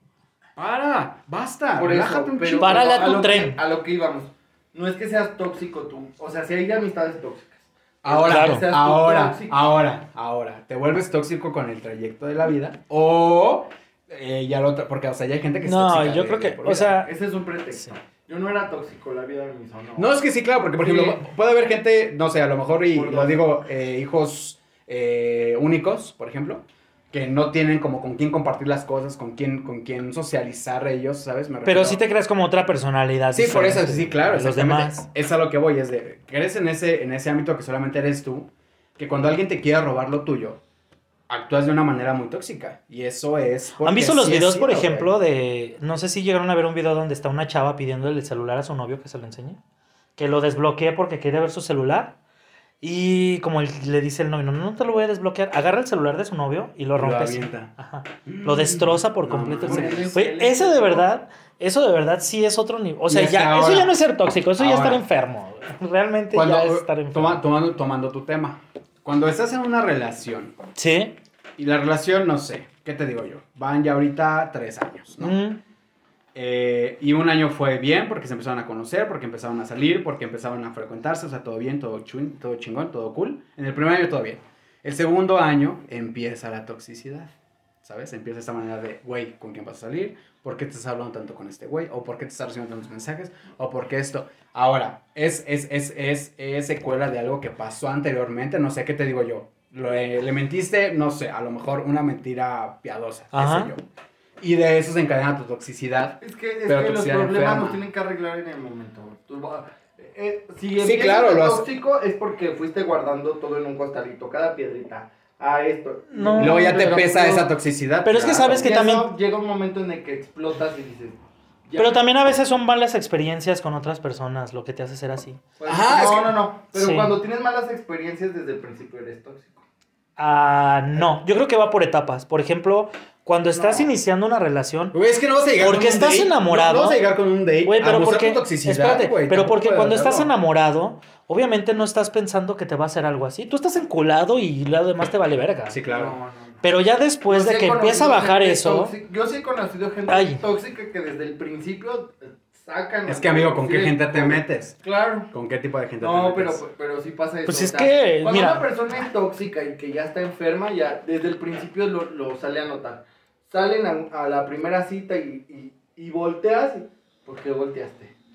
para, basta, Por eso, relájate un pero- chingo. Párale a lo tu que- tren. a lo que íbamos. No es que seas tóxico tú. O sea, si hay amistades tóxicas. Ahora, Claro. seas tú ahora, tóxico. ahora, ahora. Te vuelves tóxico con el trayecto de la vida o eh, ya lo... tra- Porque, o sea, ya hay gente que es No, tóxica yo de- creo de que, por o vida. sea, Ese es un pretexto. Sí. Yo no era tóxico, la vida me hizo, no. No, es que sí, claro, porque por Sí. ejemplo, puede haber gente, no sé, a lo mejor, y Por lo dos. digo, eh, hijos eh, únicos, por ejemplo, que no tienen como con quién compartir las cosas, con quién, con quién socializar ellos, ¿sabes? Me pero refiero- sí te creas como otra personalidad. Sí, por eso, diferente sí, claro. de Los exactamente. demás. Es a lo que voy, es de, crees en ese, en ese ámbito que solamente eres tú, que cuando alguien te quiera robar lo tuyo, actúas de una manera muy tóxica. Y eso es... porque ¿Han visto los así he videos, por sido, güey. ejemplo, de. No sé si llegaron a ver un video donde está una chava pidiéndole el celular a su novio que se lo enseñe? Que lo desbloquee porque quiere ver su celular. Y como él- le dice el novio, no, no te lo voy a desbloquear. Agarra el celular de su novio y lo Lo rompe. así. avienta. Ajá. Mm. Lo destroza por completo. No, el mames. celular. Güey, ese de verdad, eso de verdad sí es otro nivel. O sea, Y hasta ya, eso ahora. ya no es ser tóxico, eso ya es estar Ahora. enfermo. güey. Realmente Cuando, ya es estar enfermo. toma- tomando, tomando tu tema. Cuando estás en una relación Sí. Y la relación, no sé, ¿qué te digo yo? Van ya ahorita tres años, ¿no? Mm. Eh, y un año fue bien porque se empezaron a conocer, porque empezaron a salir, porque empezaron a frecuentarse, o sea, todo bien, todo, chun, todo chingón, todo cool. En el primer año todo bien. El segundo año empieza la toxicidad, ¿sabes? Empieza esta manera de, güey, ¿con quién vas a salir? ¿Por qué te estás hablando tanto con este güey? ¿O por qué te estás recibiendo tantos mensajes? ¿O por qué esto? Ahora, es, es, es, es, es secuela de algo que pasó anteriormente, no sé qué te digo yo. Lo- eh, le mentiste, no sé, a lo mejor una mentira piadosa, qué sé Ajá. yo. Y de eso se encadena tu toxicidad. Es que, es Pero que tu los ansiedad problemas enferma. los tienen que arreglar en el momento. Tú va- eh, si Sí, empiezas claro, de lo has- tóxico es porque fuiste guardando todo en un costalito, cada piedrita. Ah, esto. No. Luego ya te Pero- pesa esa toxicidad. Pero es que claro. sabes que Ya también- no, llega un momento en el que explotas y dices. ya. Pero también a veces son malas experiencias con otras personas lo que te hace ser así. Pues, Ajá, no, es que- no, no. Pero Sí. cuando tienes malas experiencias desde el principio eres tóxico. Ah, no. Yo creo que va por etapas. Por ejemplo, cuando estás No. iniciando una relación. Güey, es que no vas a llegar Porque con un estás date. enamorado. No, no vas a llegar con un date. Güey, a pero buscar porque. tu toxicidad, espérate, güey, pero tampoco porque puedes cuando estás hacerlo. enamorado, obviamente no estás pensando que te va a hacer algo así. Tú estás enculado y lo demás te vale verga. Sí, claro. No, no, no. Pero ya después Yo sí Pues de he que empieza a conocido bajar gente eso. tóxica- Yo sí he conocido gente Ay. tóxica que desde el principio eh, sacan. Es que, amigo, ¿con qué Sí, gente te con- metes? Claro. ¿Con qué tipo de gente No, te pero, metes? pero sí pasa eso. Pues o es sea, que, Cuando mira. una persona es tóxica y que ya está enferma, ya desde el principio lo, lo sale a notar. Salen a, a la primera cita y, y, y volteas. ¿Por qué volteaste?